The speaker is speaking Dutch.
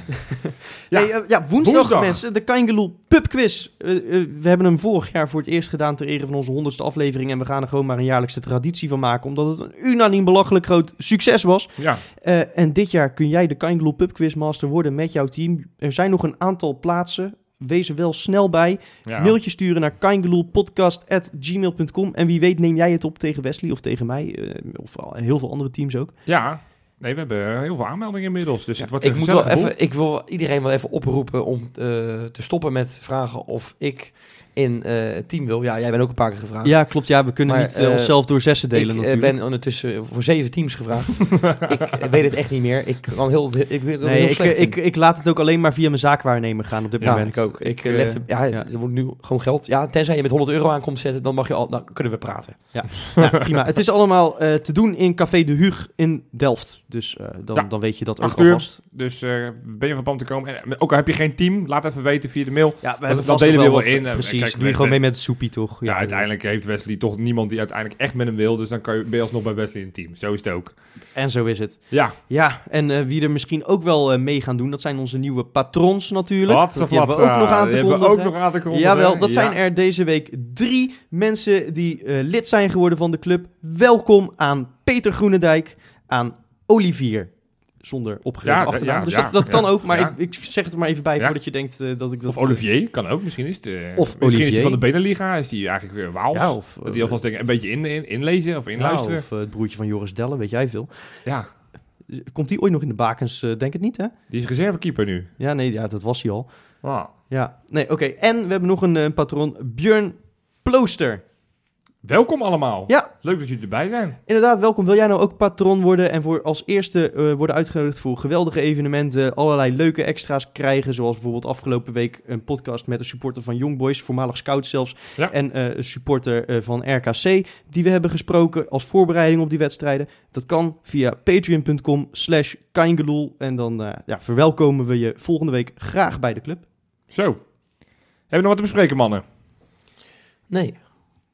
Ja, ja woensdag, Woensdag. mensen, de Kangeloel Pub Quiz. Eh, eh, we hebben hem vorig jaar voor het eerst gedaan ter ere van onze honderdste aflevering. En we gaan er gewoon maar een jaarlijkse traditie van maken, omdat het een unaniem belachelijk groot succes was. ja. Eh, en dit jaar kun jij de Kangeloel Pub Quiz Master worden met jouw team. Er zijn nog een aantal plaatsen. Wees er wel snel bij. ja. Mailtje sturen naar kangeloelpodcast.gmail.com. En wie weet neem jij het op tegen Wesley of tegen mij. eh, of al- heel veel andere teams ook. Ja. Nee, we hebben heel veel aanmeldingen inmiddels. Dus het wordt een Ik, moet wel gezellige boel. even, ik wil iedereen wel even oproepen om eh, te stoppen met vragen of ik in eh, het team wil. Ja, jij bent ook een paar keer gevraagd. Ja, klopt. Ja, we kunnen Maar, niet eh, eh, onszelf door zessen delen ik eh, natuurlijk. ben ondertussen voor zeven teams gevraagd. ik eh, weet het echt niet meer. Ik kan heel, ik ben er heel Nee, ik, eh, slecht ik, in. ik laat het ook alleen maar via mijn zaakwaarnemer gaan op dit ja, moment. ik ook. Ik, eh, leg de- ja, ja. er wordt nu gewoon geld. Ja, tenzij je met 100 euro aankomt zetten, dan mag je al, dan kunnen we praten. ja, Nou, prima. Het is allemaal eh, te doen in Café de Huug in Delft. Dus eh, dan, Ja. dan weet je dat Acht ook uur. alvast. Dus eh, ben je van plan te komen? En, eh, ook al heb je geen team, laat even weten via de mail. Ja, we hebben dat vast delen nog wel we wel wat, in. eh, Precies, kijk, doe we- je gewoon we- mee met het soepie toch? Ja, uiteindelijk heeft Wesley toch niemand die uiteindelijk echt met hem wil. Dus dan kan je, ben je alsnog bij Wesley in het team. Zo is het ook. En zo is het. Ja, Ja, en eh, wie er misschien ook wel eh, mee gaan doen, dat zijn onze nieuwe patrons natuurlijk. wat eh, Want die hebben we ook nog aan te hebben we ook kondigen. nog aan te kondigen. Jawel, dat Ja. zijn er deze week drie mensen die eh, lid zijn geworden van de club. Welkom aan Peter Groenendijk, aan Olivier. Zonder opgegeven Ja, achternaam. ja, dus ja, dat, dat ja, kan ook, maar ja. ik, ik zeg het er maar even bij Ja. voordat je denkt eh, dat ik dat... Of Olivier, kan ook. Misschien is het... eh, Of misschien is Olivier. hij van de Beneliga. Is hij eigenlijk weer Waals. eh, Ja, of, dat hij alvast denk, ik, een beetje in, in- inlezen of eh, inluisteren. ja, of eh, het broertje van Joris Dellen, weet jij veel. Ja, Komt die ooit nog in de bakens? Eh, denk het niet, hè? die is reservekeeper nu. Ja, nee, ja, dat was hij al. Wow. Ja, nee, oké. En we hebben nog een, eh, patroon, Björn Plooster. Welkom allemaal. Ja. Leuk dat jullie erbij zijn. Inderdaad, welkom. Wil jij nou ook patroon worden en voor als eerste eh, worden uitgenodigd voor geweldige evenementen, allerlei leuke extra's krijgen, zoals bijvoorbeeld afgelopen week een podcast met een supporter van Young Boys, voormalig scout zelfs, Ja. en eh, een supporter eh, van RKC, die we hebben gesproken als voorbereiding op die wedstrijden. Dat kan via patreon.com slash kaingeloel en dan eh, ja, verwelkomen we je volgende week graag bij de club. Zo. Hebben we nog wat te bespreken, mannen? Nee.